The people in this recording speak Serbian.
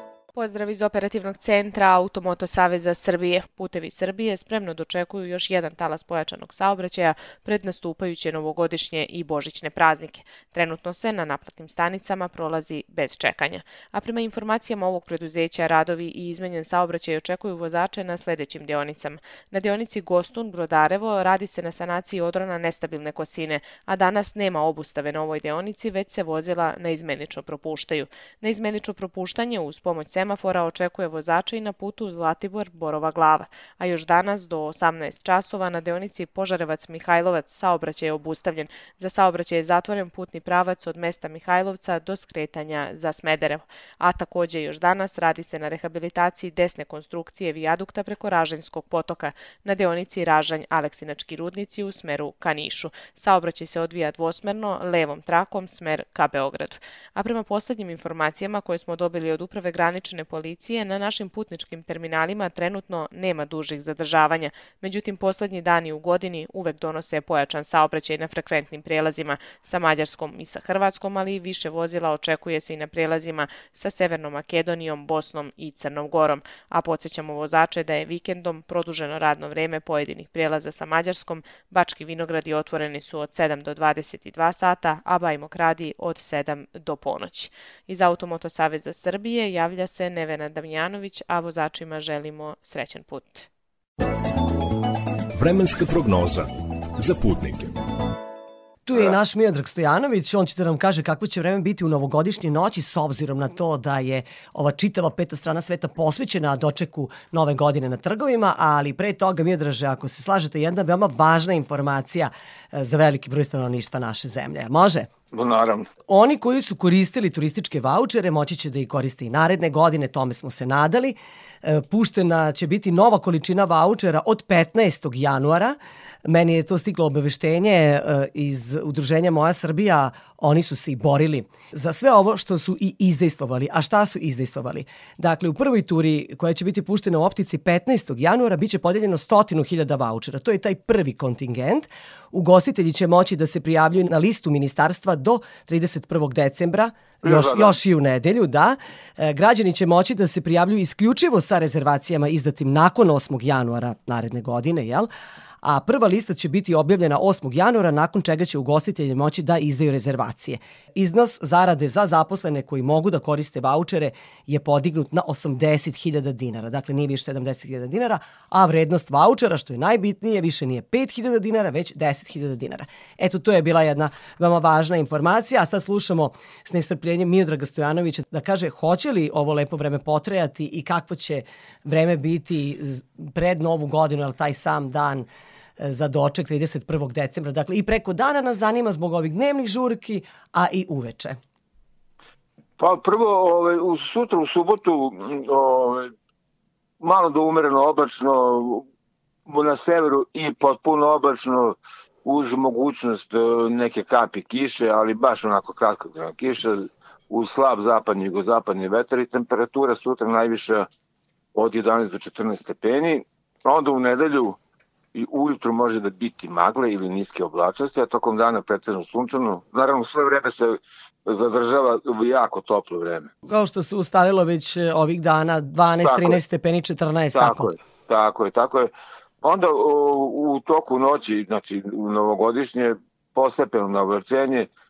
Pozdrav iz operativnog centra Automoto Saveza Srbije. Putevi Srbije spremno dočekuju još jedan talas pojačanog saobraćaja pred nastupajuće novogodišnje i božićne praznike. Trenutno se na naplatnim stanicama prolazi bez čekanja. A prema informacijama ovog preduzeća, radovi i izmenjen saobraćaj očekuju vozače na sledećim deonicama. Na deonici Gostun Brodarevo radi se na sanaciji odrona nestabilne kosine, a danas nema obustave na ovoj deonici, već se vozila na izmenično propuštaju. Na izmenično propuštanje uz pomoć semafora očekuje vozača i na putu Zlatibor Borova glava, a još danas do 18 časova na deonici Požarevac Mihajlovac saobraćaj je obustavljen. Za saobraćaj je zatvoren putni pravac od mesta Mihajlovca do skretanja za Smederevo, a takođe još danas radi se na rehabilitaciji desne konstrukcije vijadukta preko Ražanjskog potoka na deonici Ražanj Aleksinački rudnici u smeru ka Nišu. Saobraćaj se odvija dvosmerno levom trakom smer ka Beogradu. A prema poslednjim informacijama koje smo dobili od uprave granične policije na našim putničkim terminalima trenutno nema dužih zadržavanja, međutim poslednji dani u godini uvek donose pojačan saobraćaj na frekventnim prelazima sa Mađarskom i sa Hrvatskom, ali i više vozila očekuje se i na prelazima sa Severnom Makedonijom, Bosnom i Crnom Gorom, a podsjećamo vozače da je vikendom produženo radno vreme pojedinih prelaza sa Mađarskom, Bački vinogradi otvoreni su od 7 do 22 sata, a Bajmok radi od 7 do ponoći. Iz Automoto Saveza Srbije javlja se se Nevena Damjanović, a vozačima želimo srećan put. Vremenska prognoza za putnike. Tu je i naš Miodrag Stojanović, on će da nam kaže kako će vreme biti u novogodišnje noći s obzirom na to da je ova čitava peta strana sveta posvećena dočeku nove godine na trgovima, ali pre toga Miodraže, ako se slažete, jedna veoma važna informacija e, za veliki broj stanovništva naše zemlje. Može? No, naravno. Oni koji su koristili turističke vaučere moći će da ih koriste i naredne godine, tome smo se nadali. E, puštena će biti nova količina vaučera od 15. januara. Meni je to stiglo obaveštenje e, iz udruženja Moja Srbija, oni su se i borili za sve ovo što su i izdejstvovali. A šta su izdejstvovali? Dakle, u prvoj turi koja će biti puštena u optici 15. januara biće podeljeno 100.000 vaučera. To je taj prvi kontingent. Ugostitelji će moći da se prijavljuju na listu ministarstva do 31. decembra još, da, da. još i u nedelju, da. E, građani će moći da se prijavljuju isključivo sa rezervacijama izdatim nakon 8. januara naredne godine, jel? a prva lista će biti objavljena 8. januara, nakon čega će ugostitelji moći da izdaju rezervacije. Iznos zarade za zaposlene koji mogu da koriste vaučere je podignut na 80.000 dinara. Dakle, nije više 70.000 dinara, a vrednost vaučera, što je najbitnije, više nije 5.000 dinara, već 10.000 dinara. Eto, to je bila jedna veoma važna informacija, a sad slušamo s nestrpljenjem Miodraga Stojanovića da kaže hoće li ovo lepo vreme potrajati i kakvo će vreme biti pred novu godinu, ali taj sam dan za doček 31. decembra. Dakle, i preko dana nas zanima zbog ovih dnevnih žurki, a i uveče. Pa prvo, ove, u sutra u subotu ove, malo do umereno oblačno na severu i potpuno oblačno uz mogućnost e, neke kapi kiše, ali baš onako kratka kiša, uz slab zapadni i jugozapadni vetar i temperatura sutra najviša od 11 do 14 stepeni. Onda u nedelju i ujutru može da biti magle ili niske oblačnosti, a tokom dana pretežno sunčano. Naravno, sve vreme se zadržava jako toplo vreme. Kao što se ustalilo već e, ovih dana, 12, tako 13 stepeni, 14, tako? Tako je, tako je, tako je. Onda u, u toku noći, znači novogodišnje, postepeno na oblačenje,